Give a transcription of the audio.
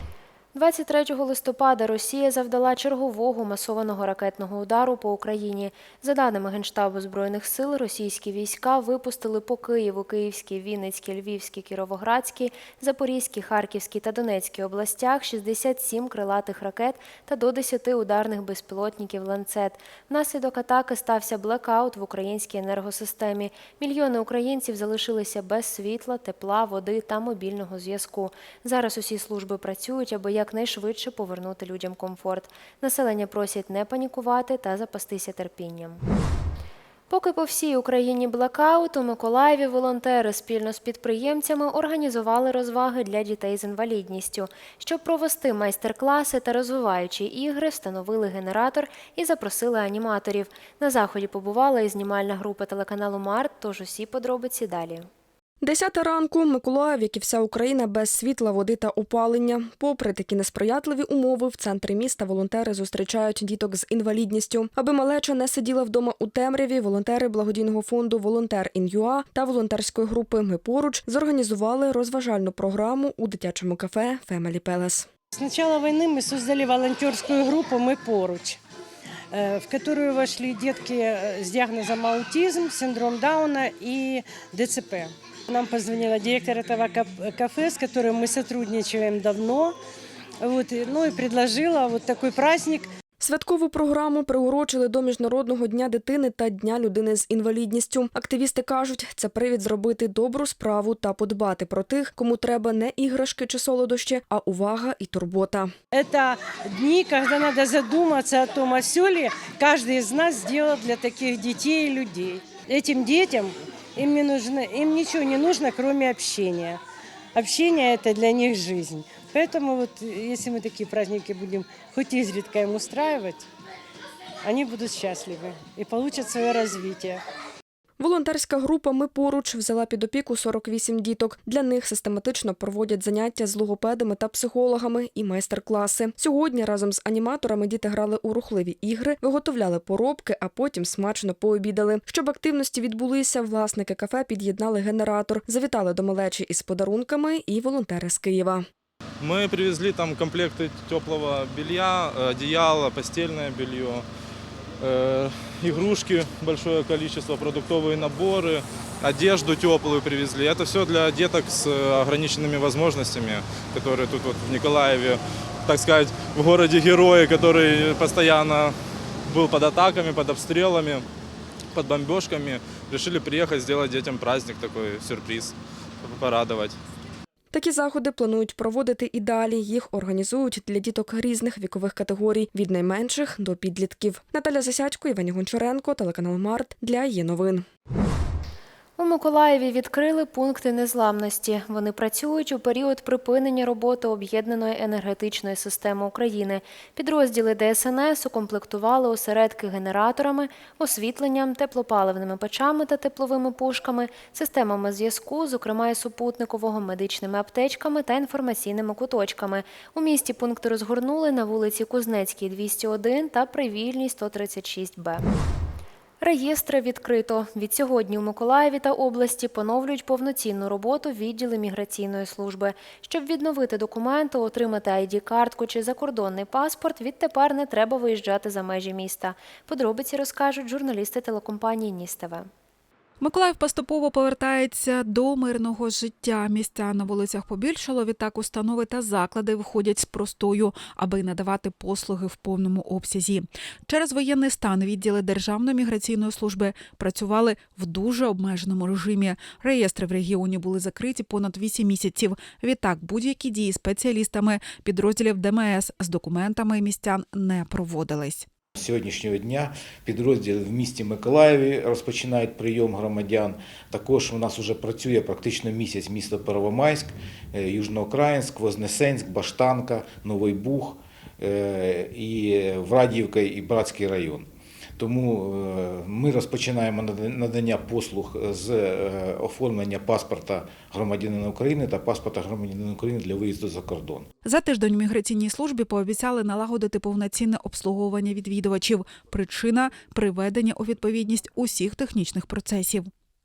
23 листопада Росія завдала чергового масованого ракетного удару по Україні. За даними Генштабу Збройних сил, російські війська випустили по Києву, Київській, Вінницькій, Львівській, Кіровоградській, Запорізькій, Харківській та Донецькій областях 67 крилатих ракет та до 10 ударних безпілотників «Ланцет». Внаслідок атаки стався блекаут в українській енергосистемі. Мільйони українців залишилися без світла, тепла, води та мобільного зв'язку. Зараз усі служби працюють, аби якнайшвидше повернути людям комфорт. Населення просять не панікувати та запастися терпінням. Поки по всій Україні блекаут, у Миколаєві волонтери спільно з підприємцями організували розваги для дітей з інвалідністю. Щоб провести майстер-класи та розвиваючі ігри, встановили генератор і запросили аніматорів. На заході побувала і знімальна група телеканалу Март, тож усі подробиці далі. Десята ранку Миколаїв, як і вся Україна, без світла, води та опалення. Попри такі несприятливі умови, в центрі міста волонтери зустрічають діток з інвалідністю. Аби малеча не сиділа вдома у темряві. Волонтери благодійного фонду Волонтер ін'юа та волонтерської групи Ми поруч зорганізували розважальну програму у дитячому кафе Фемелі Пелес. З початку війни ми створили волонтерську групу Ми поруч. Е, в которую вошли детки с е, диагнозом аутизм, синдром Дауна и ДЦП. Нам позвонила директор этого кафе, с которым мы сотрудничаем давно, вот, ну и предложила вот такой праздник. Святкову програму приурочили до міжнародного дня дитини та дня людини з інвалідністю. Активісти кажуть, це привід зробити добру справу та подбати про тих, кому треба не іграшки чи солодощі, а увага і турбота. Це дні, коли треба задуматися о тому, а кожен з нас зробив для таких дітей і людей. Цим дітям Им, не нужно, им ничего не нужно, кроме общения. Общение – это для них жизнь. Поэтому вот если мы такие праздники будем хоть изредка им устраивать, они будут счастливы и получат свое развитие. Волонтерська група Ми поруч взяла під опіку 48 діток. Для них систематично проводять заняття з логопедами та психологами і майстер-класи. Сьогодні разом з аніматорами діти грали у рухливі ігри, виготовляли поробки, а потім смачно пообідали. Щоб активності відбулися, власники кафе під'єднали генератор, завітали до малечі із подарунками і волонтери з Києва. Ми привезли там комплекти теплого білья, одіяла, постільне белье. Е, игрушки, большое количество, продуктовые наборы, одежду теплую привезли. Это все для деток с э, ограниченными возможностями, которые тут вот в Николаеве, так сказать, в городе герои, который постоянно был под атаками, под обстрелами, под бомбежками. Решили приехать, сделать детям праздник такой, сюрприз, порадовать. Такі заходи планують проводити і далі. Їх організують для діток різних вікових категорій від найменших до підлітків. Наталя Засядько, Івані Гончаренко, телеканал Март для є новин. У Миколаєві відкрили пункти незламності. Вони працюють у період припинення роботи об'єднаної енергетичної системи України. Підрозділи ДСНС укомплектували осередки генераторами, освітленням, теплопаливними печами та тепловими пушками, системами зв'язку, зокрема і супутникового, медичними аптечками та інформаційними куточками. У місті пункти розгорнули на вулиці Кузнецькій, 201 та Привільній, 136Б. Реєстри відкрито. Відсьогодні у Миколаєві та області поновлюють повноцінну роботу відділи міграційної служби. Щоб відновити документи, отримати ID-картку чи закордонний паспорт, відтепер не треба виїжджати за межі міста. Подробиці розкажуть журналісти телекомпанії Ніс ТВ. Миколаїв поступово повертається до мирного життя. Місця на вулицях побільшало. Відтак установи та заклади виходять з простою, аби надавати послуги в повному обсязі. Через воєнний стан відділи Державної міграційної служби працювали в дуже обмеженому режимі. Реєстри в регіоні були закриті понад 8 місяців. Відтак будь-які дії спеціалістами підрозділів ДМС з документами містян не проводились. З Сьогоднішнього дня підрозділи в місті Миколаєві розпочинають прийом громадян. Також у нас вже працює практично місяць місто Первомайськ, е, Южноукраїнськ, Вознесенськ, Баштанка, Новий Буг е, і Врадівка і Братський район. Тому е, ми розпочинаємо нада- надання послуг з е, оформлення паспорта громадянина України та паспорта громадянина України для виїзду за кордон. За тиждень міграційній службі пообіцяли налагодити повноцінне обслуговування відвідувачів. Причина приведення у відповідність усіх технічних процесів.